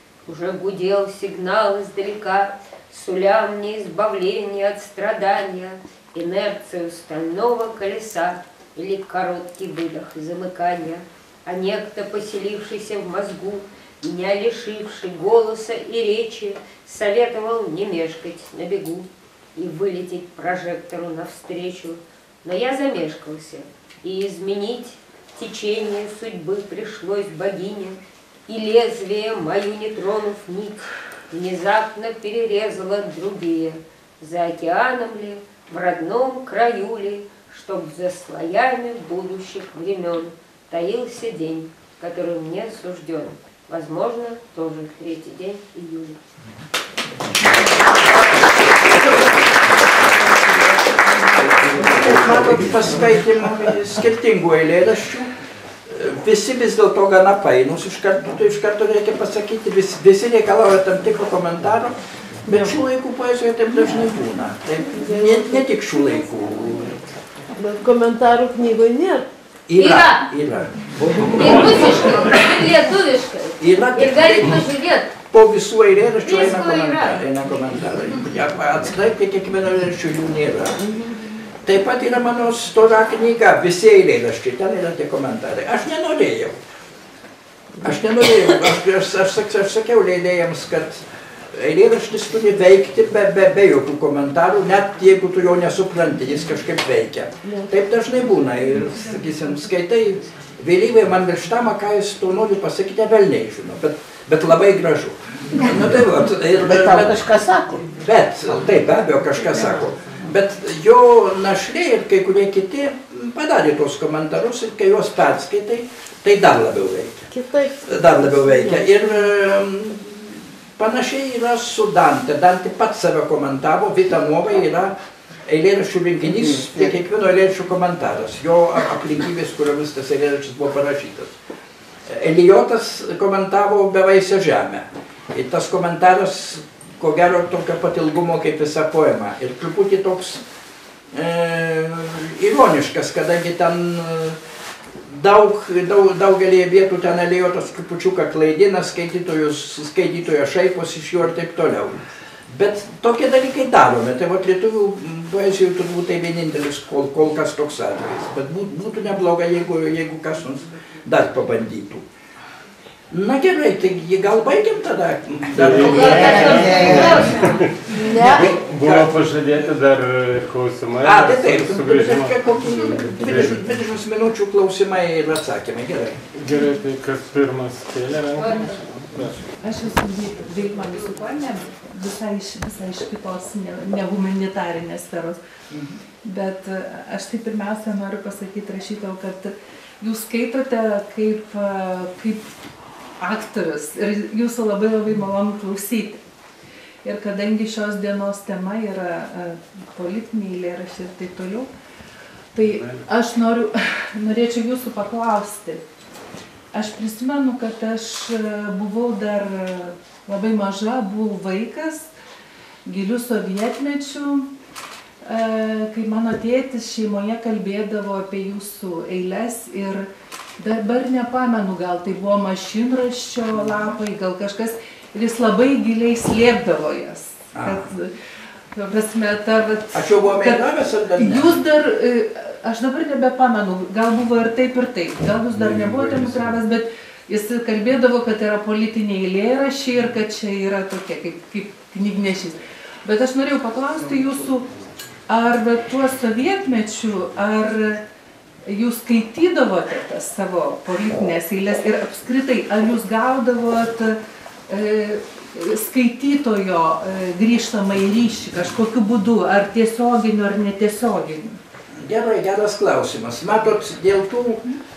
Уже гудел сигнал издалека, суля мне избавление от страдания, инерцию стального колеса или короткий выдох и замыкания, а некто, поселившийся в мозгу, меня лишивший голоса и речи, советовал не мешкать на бегу и вылететь прожектору навстречу. Но я замешкался, и изменить течение судьбы пришлось богине, и лезвие мою не тронув нить, внезапно перерезала другие. За океаном ли, в родном краю ли, чтоб за слоями будущих времен таился день, который мне сужден. Возможно, тоже третий день июля. Matot, paskaitėm skirtingų eilėraščių. visi vis dėlto gana painus, iš karto, tu iš karto reikia pasakyti, vis, visi reikalauja tam tikro komentaro, bet šių laikų poezijoje taip dažnai būna, taip, ne, ne tik šių laikų. Bet komentarų knygoje nėra. Yra. Yra. yra. Ir rusiškai, ir lietuviškai. Yra. Ir galit pažiūrėti. Po visų eilėraščių eina komentarai. Eina komentarai. Atsidai, kad tai kiekvieno eilėraščių jų nėra. Mhm. Taip pat yra mano stora knyga, visi eilėraščiai, ten yra tie komentarai. Aš nenorėjau. Aš nenorėjau, aš, aš, aš, aš sakiau leidėjams, kad eilėraštis turi veikti be, be, be jokių komentarų, net jeigu tu jo nesupranti, jis kažkaip veikia. Taip dažnai būna ir, sakysim, skaitai vėlyvai man virš tamą, ką jis tu nori pasakyti, velniai žino, bet, bet labai gražu. Na tai va, ir, Bet tau kažką sako. Bet, taip, be abejo, kažkas sako. Bet jo našlė ir kai kurie kiti padarė tuos komentarus ir kai juos perskaitai, tai dar labiau veikia. Kitaip. Dar labiau veikia. Ir panašiai yra su Dante. Dante pats save komentavo, Vita Nova yra eilėraščių rinkinys, prie kiekvieno eilėraščių komentaras, jo aplinkybės, kuriomis tas eilėraštis buvo parašytas. Elijotas komentavo bevaisę žemę. Ir tas komentaras, ko gero, tokio pat ilgumo kaip visa poema. Ir truputį toks e, ironiškas, kadangi ten e, daug, daug, daugelį vietų ten Elijotas trupučiuką klaidina, skaitytojus, skaitytojo šaipos iš jo ir taip toliau. Bet tokie dalykai daromi, tai vat lietuvių poezijų turbūt tai vienintelis kol, kol kas toks atvejis. Bet būt, būtų nebloga, jeigu, jeigu kas nors dar pabandytų. Na gerai, tai gal baigiam tada? Dar? Ne. Buvo pažadėti dar klausimai. A, tai taip, su- sugrįžimo. reikia kokį 20, 20 minučių klausimai ir atsakymai. Gerai. Gerai, tai kas pirmas kėlė ranką? Aš esu Vilma Visukonė, visai iš, visai iš kitos ne, ne sferos. Bet e, aš tai pirmiausia noriu pasakyti rašytojau, kad jūs skaitote kaip, e, kaip aktorius ir jūsų labai labai malonu klausyti. Ir kadangi šios dienos tema yra e, politiniai eilėraščiai ir taip toliau, tai aš noriu, norėčiau jūsų paklausti. Aš prisimenu, kad aš e, buvau dar e, labai maža, buvau vaikas, gilių sovietmečių, kai mano tėtis šeimoje kalbėdavo apie jūsų eiles ir dabar nepamenu, gal tai buvo mašinraščio lapai, gal kažkas, ir jis labai giliai slėpdavo jas. Kad, ta prasme, ta, vat, jau buvau kad meldavęs ar dar ne? Jūs dar, e, aš dabar nebepamenu, gal buvo ir taip ir taip, gal jūs dar nebuvote emigravęs, bet jis kalbėdavo, kad yra politiniai eilėrašiai ir kad čia yra tokie kaip, kaip knygnešys. Bet aš norėjau paklausti jūsų, ar va tuo sovietmečiu, ar jūs skaitydavote tas savo politinės eilės ir apskritai, ar jūs gaudavot e, skaitytojo e, grįžtamą į ryšį kažkokiu būdu, ar tiesioginiu, ar netiesioginiu? Gerai, geras klausimas. Matot, dėl tų e,